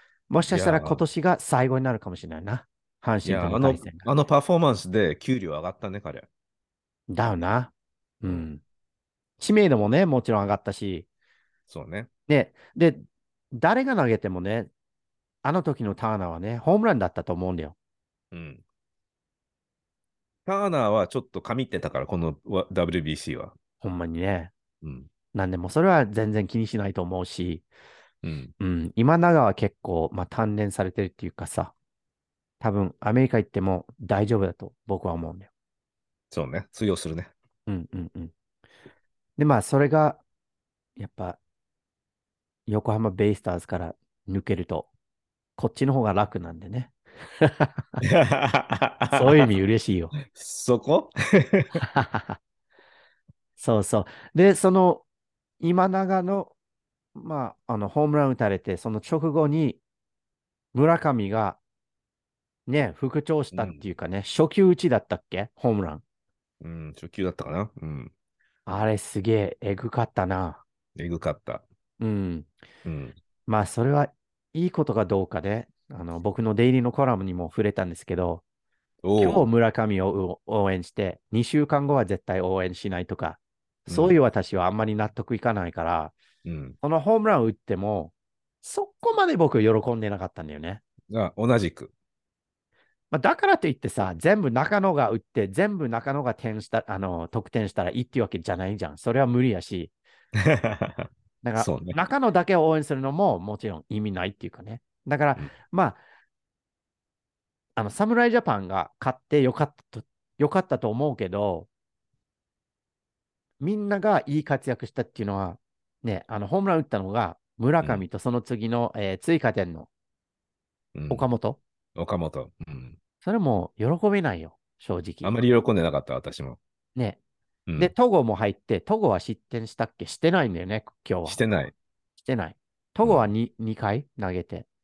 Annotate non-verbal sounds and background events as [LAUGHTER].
もしかしたらいやー今年が最後になるかもしれないな。阪い神や、とあのの対戦、が。あのパフォーマンスで給料上がったね、彼。だよな。う。うん知名度もね、もちろん上がったし、そうね。ね、で、誰が投げてもね、あの時のターナーはね、ホームランだったと思うんだよ。うん。ターナーはちょっと神ってたから、このわ WBC は。ほんまにね。うん。なんでもうそれは全然気にしないと思うし、うん。うん、今永は結構、まあ、鍛錬されてるっていうかさ、多分アメリカ行っても大丈夫だと僕は思うんだよ。そうね。通用するね。うんうんうん。で、まあ、それが、やっぱ、横浜ベイスターズから抜けると、こっちの方が楽なんでね。 [LAUGHS] そういう意味嬉しいよ。そこそうそう。で、その、今永の、まあ、あの、ホームラン打たれて、その直後に、村上が、ね、復調したっていうかね、初球打ちだったっけホームラン。うん、初級だったかな。うん。あれすげえ、えぐかったな。えぐかった。うん。うん。まあ、それはいいことかどうかで、あの、僕のデイリーのコラムにも触れたんですけど、お今日う村上をう応援して、2週間後は絶対応援しないとか、そういう私はあんまり納得いかないから、うん。そのホームランを打っても、そこまで僕喜んでなかったんだよね。あ、同じ [LAUGHS] く。まあ、だからといってさ、全部中野が打って、全部中野が点したあの得点したらいいっていうわけじゃないじゃん。それは無理やし。だか [LAUGHS] ら、そうね中野だけを応援するのももちろん意味ないっていうかね。だから、うんまあ、あの、侍ジャパンが勝ってよかったと、よかったと思うけど、みんながいい活躍したっていうのは、ね、あの、ホームラン打ったのが、村上とその次の、えー追加点のうん岡本、岡本。うん。それも喜べないよ、正直。あまり喜んでなかった、私も。ね。うんで、戸郷も入って、戸郷は失点したっけしてないんだよね、今日は。してない。してない。戸郷は 2,、二回投げて。